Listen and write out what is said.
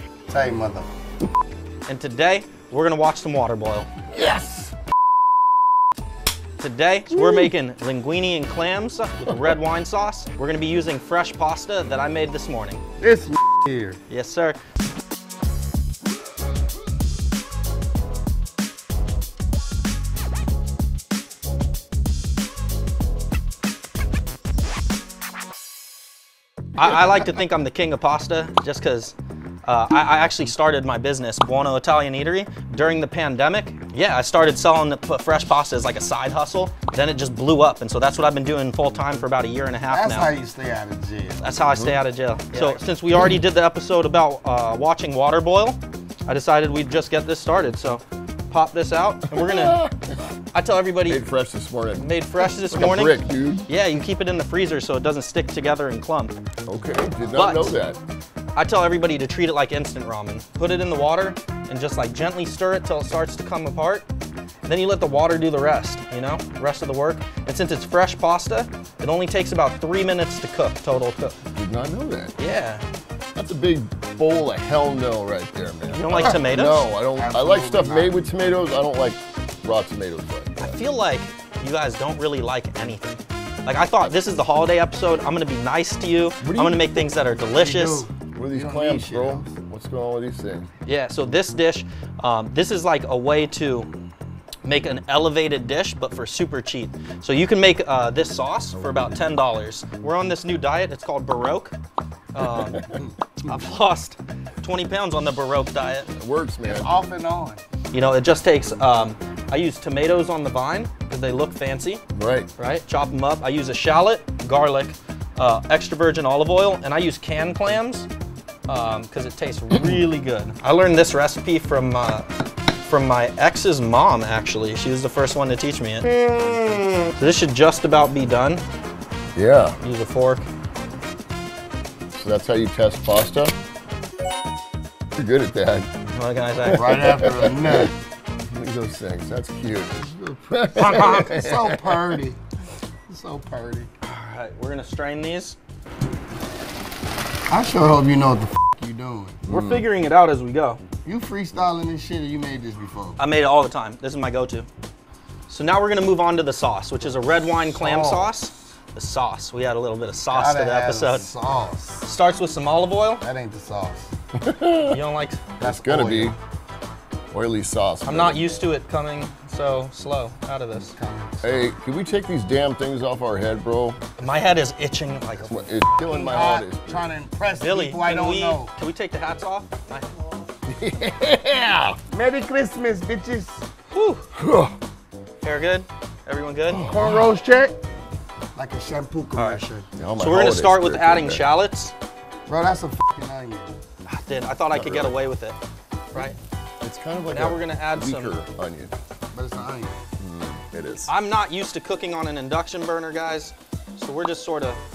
Say, mother. and today we're gonna watch some water boil. Yes. Today we're making linguine and clams with a red wine sauce. We're gonna be using fresh pasta that I made this morning. This here. Yes, sir. I, I like to think I'm the king of pasta just because uh, I, I actually started my business, Buono Italian Eatery, during the pandemic. Yeah, I started selling the p- fresh pasta as like a side hustle. Then it just blew up. And so that's what I've been doing full time for about a year and a half That's now. That's how you stay out of jail. That's how I stay out of jail. So since we already did the episode about uh, watching water boil, I decided we'd just get this started. So pop this out, and we're gonna. I tell everybody Made fresh this morning. made fresh this Like a morning. brick, dude. Yeah, you keep it in the freezer so it doesn't stick together and clump. Okay, did not But- know that. I tell everybody to treat it like instant ramen. Put it in the water and just like gently stir it till it starts to come apart. Then you let the water do the rest, you know, rest of the work. And since it's fresh pasta, it only takes about three minutes to cook, total cook. Did not know that. Yeah. That's a big bowl of hell no right there, man. You don't like ah, tomatoes? No, I don't. I like stuff not. made with tomatoes. I don't like raw tomatoes like I feel like you guys don't really like anything. Like I thought this is the holiday episode. I'm gonna be nice to you. I'm you- gonna make things that are delicious. What are these clams, bro? What's going on with these things? Yeah, so this dish, um, this is like a way to make an elevated dish, but for super cheap. So you can make uh, this sauce for about $10. We're on this new diet, it's called Broke. Um, I've lost 20 pounds on the Broke diet. It works, man. Off and on. You know, it just takes, um, I use tomatoes on the vine because they look fancy. Right. right? Chop them up. I use a shallot, garlic, uh, extra virgin olive oil, and I use canned clams because it tastes really good. I learned this recipe from uh, from my ex's mom. Actually, she was the first one to teach me it. So this should just about be done. Yeah. Use a fork. So that's how you test pasta. You're good at that. What can I say? Right after a nut. Look those things. That's cute. So purty. It's so purty. All right, we're gonna strain these. I sure hope you know what the f- you doing. We're mm. figuring it out as we go. You freestyling this shit or you made this before? I made it all the time. This is my go-to. So now we're gonna move on to the sauce, which is a red wine clam Sauce. sauce. The sauce. We add a little bit of sauce Gotta to the have episode. Sauce. Starts with some olive oil. That ain't the sauce. You don't like? That's gonna oil. be oily sauce. I'm not used to it coming so slow out of this. Hey, can we take these damn things off our head, bro? My head is itching like. It's killing my Not holidays. trying to impress Billy, people I don't we know. can we take the hats off? My, Yeah. Merry Christmas, bitches. whew. Hair good? Everyone good? Cornrows check. Like a shampoo commercial. All my So we're gonna start with adding there. shallots. Bro, that's a fucking onion. I ah, did. I thought I could get away with it. Right. It's kind of like Now a we're gonna add some- weaker onion. But it's an onion. Mm, it is. I'm not used to cooking on an induction burner, guys. So we're just sort of